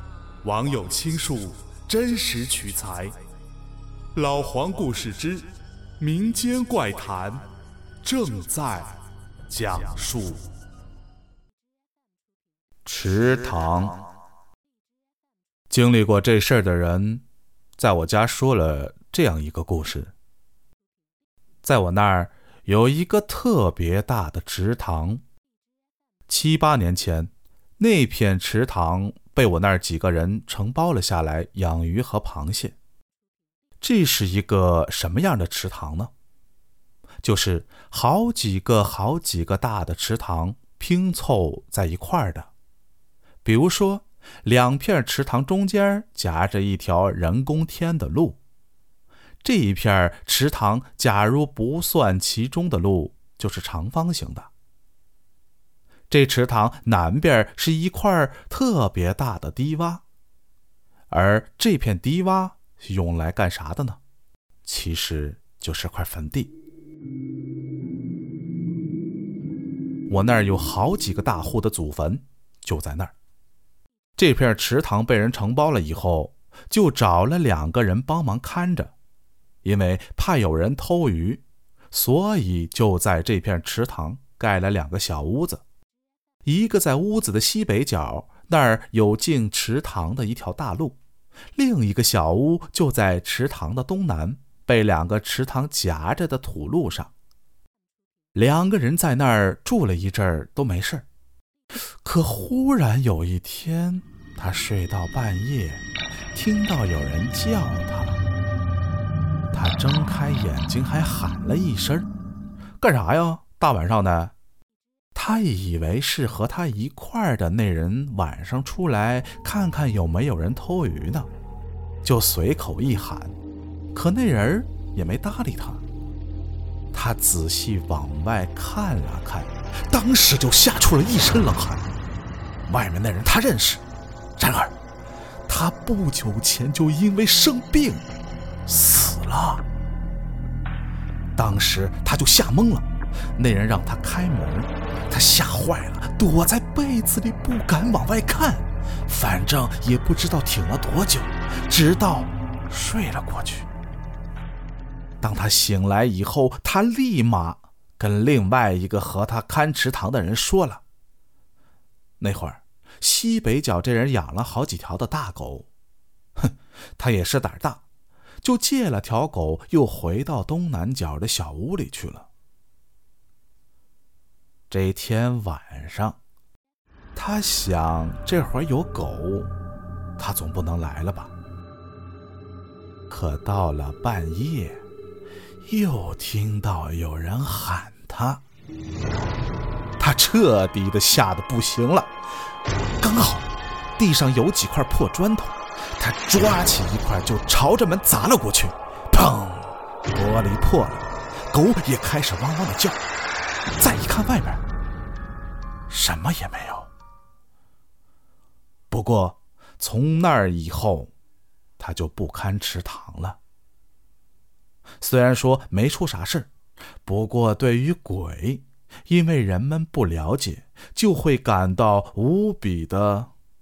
网友倾述，真实取材。老黄故事之民间怪谈正在讲述。池塘。经历过这事儿的人，在我家说了这样一个故事。在我那儿有一个特别大的池塘。七八年前，那片池塘被我那儿几个人承包了下来，养鱼和螃蟹。这是一个什么样的池塘呢？就是好几个、好几个大的池塘拼凑在一块儿的。比如说。两片池塘中间夹着一条人工填的路，这一片池塘假如不算其中的路，就是长方形的。这池塘南边是一块特别大的低洼，而这片低洼用来干啥的呢？其实就是块坟地。我那儿有好几个大户的祖坟，就在那儿。这片池塘被人承包了以后，就找了两个人帮忙看着，因为怕有人偷鱼，所以就在这片池塘盖了两个小屋子，一个在屋子的西北角，那儿有进池塘的一条大路；另一个小屋就在池塘的东南，被两个池塘夹着的土路上。两个人在那儿住了一阵儿都没事儿。可忽然有一天，他睡到半夜，听到有人叫他。他睁开眼睛，还喊了一声：“干啥呀？大晚上的！”他以为是和他一块的那人晚上出来看看有没有人偷鱼呢，就随口一喊。可那人也没搭理他。他仔细往外看了看。当时就吓出了一身冷汗。外面那人他认识，然而他不久前就因为生病死了。当时他就吓懵了，那人让他开门，他吓坏了，躲在被子里不敢往外看，反正也不知道挺了多久，直到睡了过去。当他醒来以后，他立马。跟另外一个和他看池塘的人说了。那会儿，西北角这人养了好几条的大狗，哼，他也是胆大，就借了条狗，又回到东南角的小屋里去了。这天晚上，他想，这会儿有狗，他总不能来了吧？可到了半夜，又听到有人喊。他，他彻底的吓得不行了。刚好地上有几块破砖头，他抓起一块就朝着门砸了过去。砰！玻璃破了，狗也开始汪汪的叫。再一看外面，什么也没有。不过从那儿以后，他就不堪池塘了。虽然说没出啥事。不过，对于鬼，因为人们不了解，就会感到无比的